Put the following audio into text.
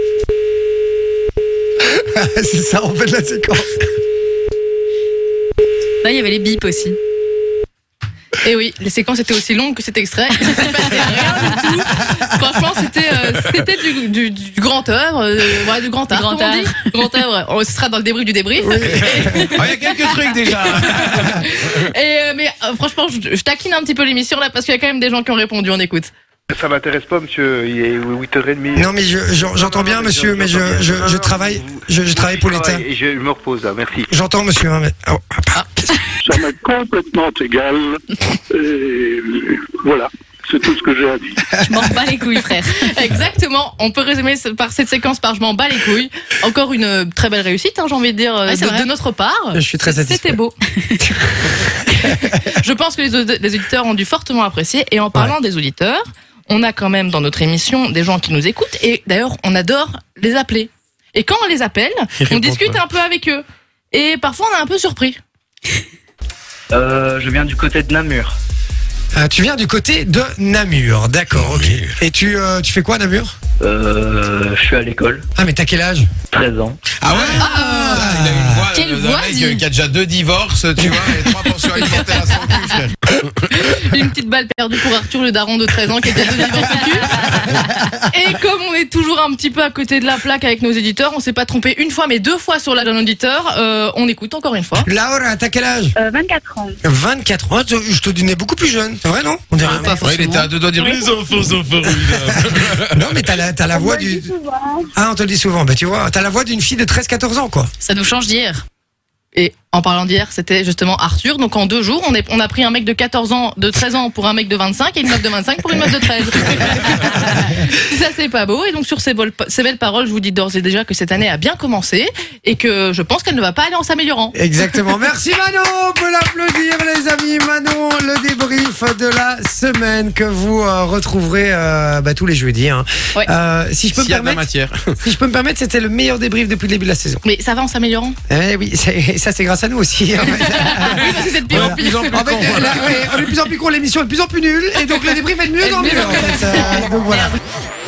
C'est ça, en fait, la séquence. Là, il y avait les bips aussi. Et oui, les séquences étaient aussi longues que cet extrait. Il s'est passé rien du tout. Franchement, c'était euh, c'était du, du- du grand œuvre, euh, ouais, du grand Du art, grand comme on dit. Grand œuvre. Oh, Ce sera dans le débrief du débrief. Ah, Il y a quelques trucs déjà. Et euh, mais euh, franchement, je, je taquine un petit peu l'émission là parce qu'il y a quand même des gens qui ont répondu. On écoute. Ça m'intéresse pas, monsieur. Il est 8h30. Non, mais je- je- j'entends bien, monsieur, mais je, je, je travaille, je, je travaille pour l'État. Et je me repose, là, merci. J'entends, monsieur, hein, mais. oh. Ah, Ça m'est complètement égal. Et voilà, c'est tout ce que j'ai à dire. Je m'en bats les couilles, frère. Exactement. On peut résumer ce- par cette séquence par je m'en bats les couilles. Encore une euh, très belle réussite, hein, j'ai envie de dire, euh, Ouais, c'est de, vrai. de notre part. Je suis très C'était- satisfait. C'était beau. je pense que les, aud- les auditeurs ont dû fortement apprécier. Et en parlant des auditeurs, on a quand même dans notre émission des gens qui nous écoutent. Et d'ailleurs, on adore les appeler. Et quand on les appelle, on discute un peu avec eux. Et parfois, on est un peu surpris. Euh, je viens du côté de Namur. Euh, tu viens du côté de Namur, d'accord, ok. Et tu, euh, tu fais quoi, à Namur Euh, je suis à l'école, Ah, mais t'as quel âge 13 ans. Ah ouais Ah, Il a eu le droit Quelle d'un voix, mec dis. euh, qui a déjà deux divorces, tu vois, et trois pensions alimentaires à son cul, frère. Une petite balle perdue pour Arthur, le daron de 13 ans qui était devenu dans ce cul. Et comme on est toujours un petit peu à côté de la plaque avec nos éditeurs, on s'est pas trompé une fois, mais deux fois sur la d'un auditeur. Euh, on écoute encore une fois. Laura, t'as quel âge Euh, 24 ans. 24 ans. Je te donnais beaucoup plus jeune. C'est vrai, non On dirait pas Ouais, il était à deux doigts de dire les enfants sont formidables. Non, mais t'as la, t'as la voix du. Ah, on te le dit souvent. Bah, tu vois, t'as la voix d'une fille de 13-14 ans, quoi. Ça nous change d'hier. Et en parlant d'hier, c'était justement Arthur. Donc en deux jours, on, est, on a pris un mec de 14 ans, de 13 ans pour un mec de 25 et une meuf de 25 pour une meuf de 13. Ça, c'est pas beau. Et donc sur ces, bol- ces belles paroles, je vous dis d'ores et déjà que cette année a bien commencé et que je pense qu'elle ne va pas aller en s'améliorant. Exactement. Merci Manon. On peut l'applaudir, les amis. Manon, le débrief de la semaine que vous euh, retrouverez euh, bah, tous les jeudis. hein. Ouais. Euh, si je peux me S'il y a de la permettre, matière. si je peux me permettre, c'était le meilleur débrief depuis le début de la saison. Mais ça va en s'améliorant. Ah Eh oui, c'est- ça c'est grâce à nous aussi. en fait. Oui, parce que c'est de pire en pire. En fait, la- ouais, on est de plus en plus con, l'émission est de plus en plus nulle, et donc le débrief est de mieux en mieux. en fait. Euh, donc voilà.